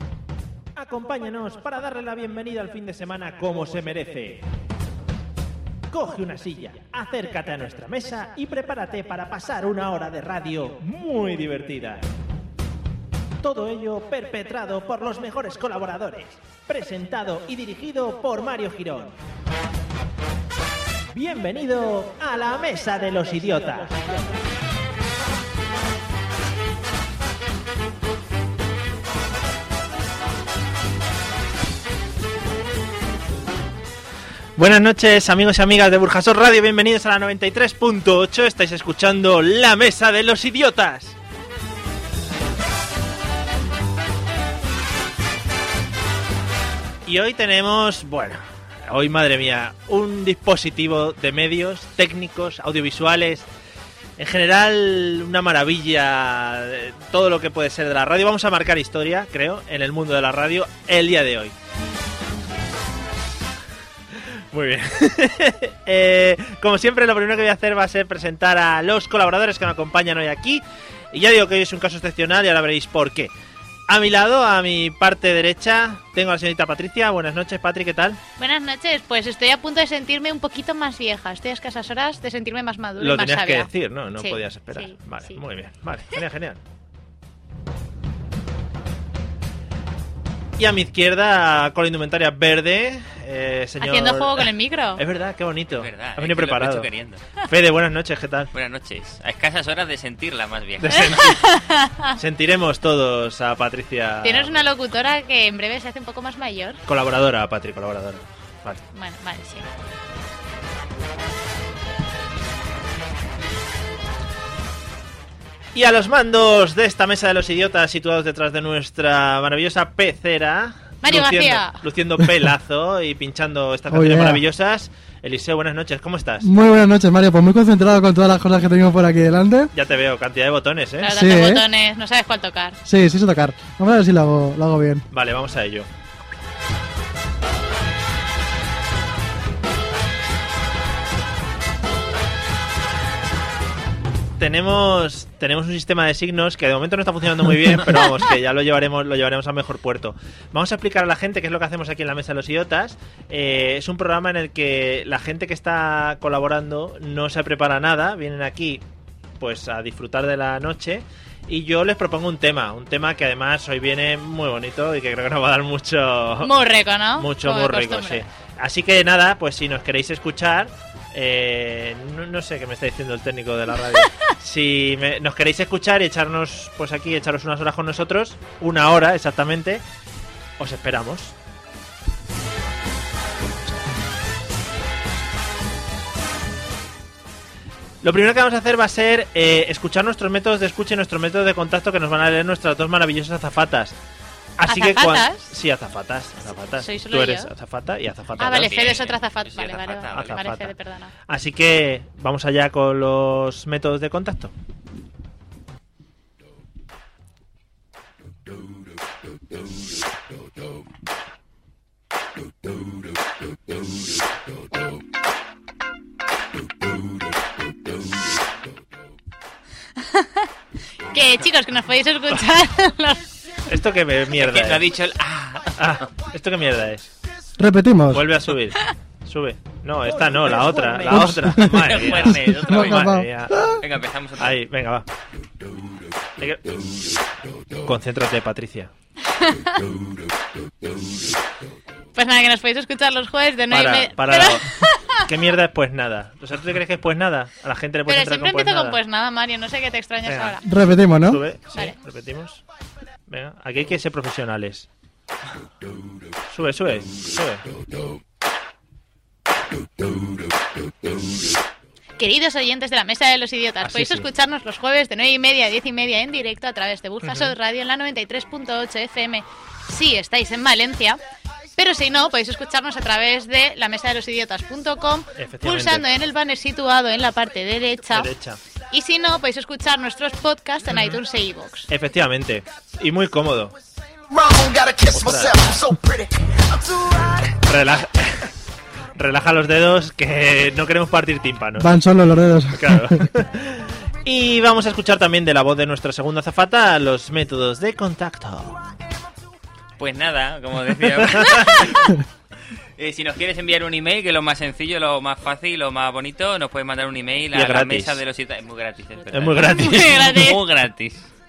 Acompáñanos para darle la bienvenida al fin de semana como se merece. Coge una silla, acércate a nuestra mesa y prepárate para pasar una hora de radio muy divertida. Todo ello perpetrado por los mejores colaboradores, presentado y dirigido por Mario Girón. Bienvenido a la Mesa de los Idiotas. Buenas noches amigos y amigas de Burjasot Radio, bienvenidos a la 93.8, estáis escuchando La Mesa de los Idiotas. Y hoy tenemos, bueno, hoy madre mía, un dispositivo de medios técnicos, audiovisuales, en general una maravilla, eh, todo lo que puede ser de la radio. Vamos a marcar historia, creo, en el mundo de la radio el día de hoy. Muy bien. Eh, como siempre, lo primero que voy a hacer va a ser presentar a los colaboradores que me acompañan hoy aquí. Y ya digo que hoy es un caso excepcional y ahora veréis por qué. A mi lado, a mi parte derecha, tengo a la señorita Patricia. Buenas noches, Patri, ¿qué tal? Buenas noches, pues estoy a punto de sentirme un poquito más vieja. Estoy a escasas horas de sentirme más madura Lo y más tenías que sabia. decir, ¿no? No Sí, podías esperar. sí, vale, sí. muy bien. Vale, genial, genial. Y a mi izquierda, con la indumentaria verde, eh, señor... Haciendo juego con el micro. Es verdad, qué bonito. Es Has verdad. es venido que lo he preparado. hecho queriendo. Fede, buenas noches, ¿qué tal? Buenas noches. A escasas horas de sentirla más vieja. Sentiremos todos a Patricia... Tienes una locutora que en breve se hace un poco más mayor. Colaboradora, Patri, colaboradora. Vale. Bueno, vale, sí. ¿Eh? Y a los mandos de esta mesa de los idiotas situados detrás de nuestra maravillosa pecera. Mario luciendo, García. Luciendo pelazo y pinchando estas Oh, canciones yeah. maravillosas. Eliseo, buenas noches, ¿cómo estás? Muy buenas noches, Mario. Pues muy concentrado con todas las cosas que tenemos por aquí delante. Ya te veo, cantidad de botones, ¿eh? Claro, Sí, tantos ¿eh? botones, no sabes cuál tocar. Sí, sí, sé tocar. Vamos a ver si lo hago, lo hago bien. Vale, vamos a ello. Tenemos, tenemos un sistema de signos que de momento no está funcionando muy bien, pero vamos, que ya lo llevaremos, lo llevaremos a mejor puerto. Vamos a explicar a la gente qué es lo que hacemos aquí en la Mesa de los Idiotas. Eh, es un programa en el que la gente que está colaborando no se prepara nada, vienen aquí pues a disfrutar de la noche y yo les propongo un tema, un tema que además hoy viene muy bonito y que creo que nos va a dar mucho, Muy rico, ¿no? Oh, mucho, Como muy de rico, sí. costumbre. Así que nada, pues si nos queréis escuchar, eh, no, no sé qué me está diciendo el técnico de la radio. si me- nos queréis escuchar y echarnos, pues aquí, echaros unas horas con nosotros, una hora exactamente, os esperamos. Lo primero que vamos a hacer va a ser eh, escuchar nuestros métodos de escucha y nuestros métodos de contacto que nos van a leer nuestras dos maravillosas azafatas. Así que cuan- ¿Azafatas? Sí, azafatas, azafatas. ¿Soy solo Tú eres yo? azafata y azafata. Ah, vale, Bien, Fede es otra bien. azafata. Sí, Vale, vale, azafata, vale. vale. Vale, Fede, Azafata. perdona. Así que vamos allá con los métodos de contacto. Que chicos, que nos podéis escuchar. los- ¿Esto qué me- mierda que no ha es? dicho el. ¡Ah! Ah, ¿Esto qué mierda es? Repetimos. Pues Vuelve a subir. Sube. No, esta no, la otra. La Ups. otra. Madre mía. Fuernes, otra vez. Madre mía. Venga, empezamos otra vez. Ahí, venga, va. Hay que- Concéntrate, Patricia. Pues nada, que nos podéis escuchar los jueves de 9 y Para, media. para. Pero, ¿Qué mierda es pues nada? O sea, ¿tú te crees que es pues nada? A la gente le puede pero entrar siempre con pues empiezo nada. con pues nada, Mario. No sé qué te extrañas Venga. ahora. Repetimos, ¿no? Sube, sí, Vale. repetimos. Venga, aquí hay que ser profesionales. Sube, sube, sube. Queridos oyentes de la Mesa de los Idiotas, Así podéis sí. escucharnos los jueves de 9 y media a 10 y media en directo a través de Burjasot Radio en la 93.8 FM si estáis en Valencia. Pero si no, podéis escucharnos a través de la mesa de los idiotas.com Efectivamente. pulsando en el banner situado en la parte derecha. Derecha. Y si no, podéis escuchar nuestros podcasts en iTunes e iVoox. Efectivamente. Y muy cómodo. wrong, gotta kiss myself. I'm so pretty. I'm too hot. Relaja, relaja los dedos que no queremos partir tímpanos. Van solo los dedos. Claro. Y vamos a escuchar también de la voz de nuestra segunda azafata los métodos de contacto. Pues nada, como decía. Eh, si nos quieres enviar un email, que es lo más sencillo, lo más fácil, lo más bonito, nos puedes mandar un email Y es a la gratis. mesa de los idiotas. Es muy gratis, es verdad. Es muy gratis. Muy gratis. Muy gratis.